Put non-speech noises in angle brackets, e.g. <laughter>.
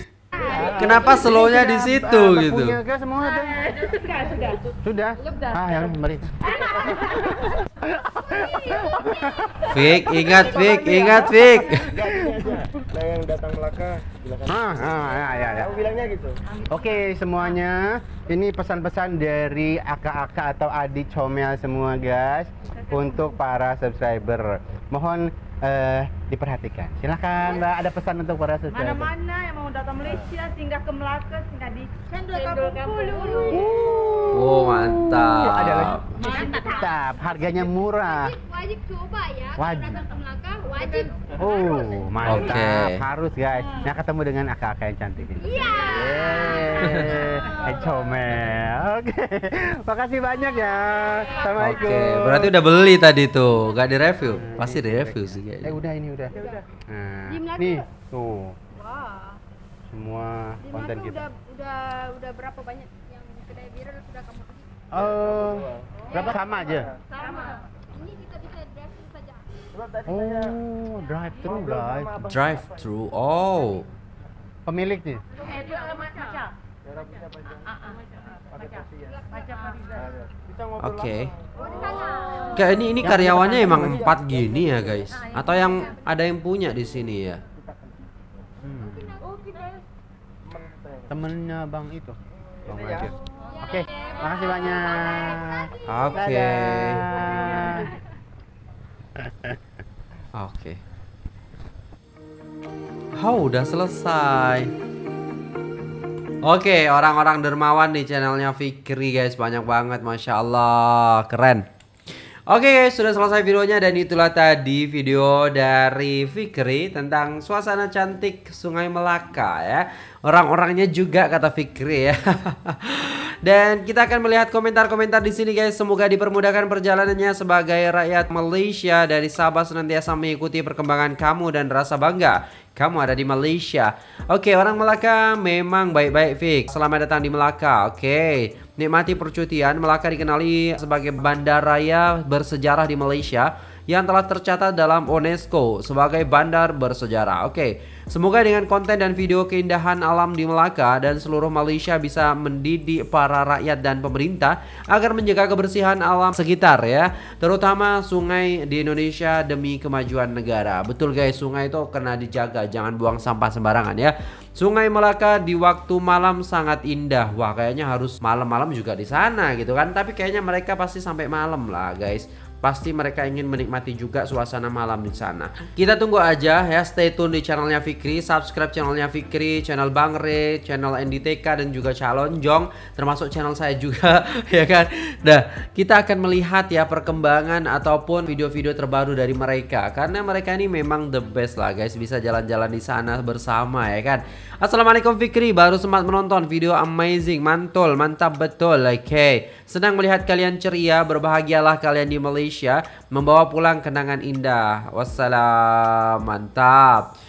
Kenapa slownya di situ Ah, gitu? Punya ke semua ada? Sudah, sudah. Ah, yang mari. <laughs> Fik, ingat Fik, ingat Fik. Nah yang datang Melaka bilang Ah, ah, ya, ya, ya. Aku bilangnya gitu. Oke semuanya, ini pesan-pesan dari akak-akak atau adik comel semua guys untuk para subscriber. Mohon eh, diperhatikan. Silakan Mbak, ada pesan untuk para subscriber. Mana-mana yang mau datang Malaysia singgah ke Melaka singgah di Cendol kampung Hulu. Oh, mantap. Ada lagi. Mantap, harganya murah. Wajib, wajib coba ya. Wajib. Kalau datang ke Melaka, wajib. Oh, mantap. Oke. Harus guys. Nah, ketemu dengan akak-akak yang cantik ini. Iya. Yeay, eh, comel. Oke, <laughs> makasih banyak ya. Assalamualaikum. Oke, berarti udah beli tadi tuh, gak direview? Pasti direview sih Eh kayaknya. udah ini udah. Nah, Di Melaka nih udah? tuh Wah. semua Di konten kita. udah udah udah berapa banyak yang kedai viral sudah kamu pergi? Oh, berapa sama aja? Sama. Ini kita bisa drive saja. Oh, drive thru guys. Drive thru. Oh. Pemilik nih. Itu macam. Kita ngobrol Oke. Oh. Kayak ini ini karyawannya emang empat gini ya guys? Atau yang ada yang punya di sini ya? Hmm. Oh. Temennya Bang itu. Bang Wajib. Oke, makasih banyak. Oke. Dadah. <laughs> Oke. Oh, udah selesai. Oke, orang-orang dermawan nih channelnya Fikri guys, banyak banget, masya Allah, keren. Oke guys, sudah selesai videonya dan itulah tadi video dari Fikri tentang suasana cantik Sungai Melaka ya. Orang-orangnya juga kata Fikri ya. <laughs> dan kita akan melihat komentar-komentar di sini guys. Semoga dipermudahkan perjalanannya sebagai rakyat Malaysia dari Sabah senantiasa mengikuti perkembangan kamu dan rasa bangga kamu ada di Malaysia. Oke, orang Melaka memang baik-baik Fik. Selamat datang di Melaka. Oke. Nikmati percutian. Melaka dikenali sebagai bandaraya bersejarah di Malaysia yang telah tercatat dalam UNESCO sebagai bandar bersejarah. Oke. Semoga dengan konten dan video keindahan alam di Melaka dan seluruh Malaysia bisa mendidik para rakyat dan pemerintah agar menjaga kebersihan alam sekitar ya, terutama sungai di Indonesia demi kemajuan negara. Betul guys, sungai itu kena dijaga, jangan buang sampah sembarangan ya. Sungai Melaka di waktu malam sangat indah. Wah, kayaknya harus malam-malam juga di sana gitu kan. Tapi kayaknya mereka pasti sampai malam lah, guys. Pasti mereka ingin menikmati juga suasana malam di sana. Kita tunggu aja ya, stay tune di channelnya Fikri, subscribe channelnya Fikri, channel Bang Re, channel NDTK dan juga Calon Jong, termasuk channel saya juga, <laughs> ya kan. Nah, kita akan melihat ya perkembangan ataupun video-video terbaru dari mereka, karena mereka ini memang the best lah guys, bisa jalan-jalan di sana bersama ya kan. Assalamualaikum Fikri, baru sempat menonton video amazing, mantul, mantap betul, oke. Senang melihat kalian ceria, berbahagialah kalian di Malaysia, membawa pulang kenangan indah. Wassalam, mantap.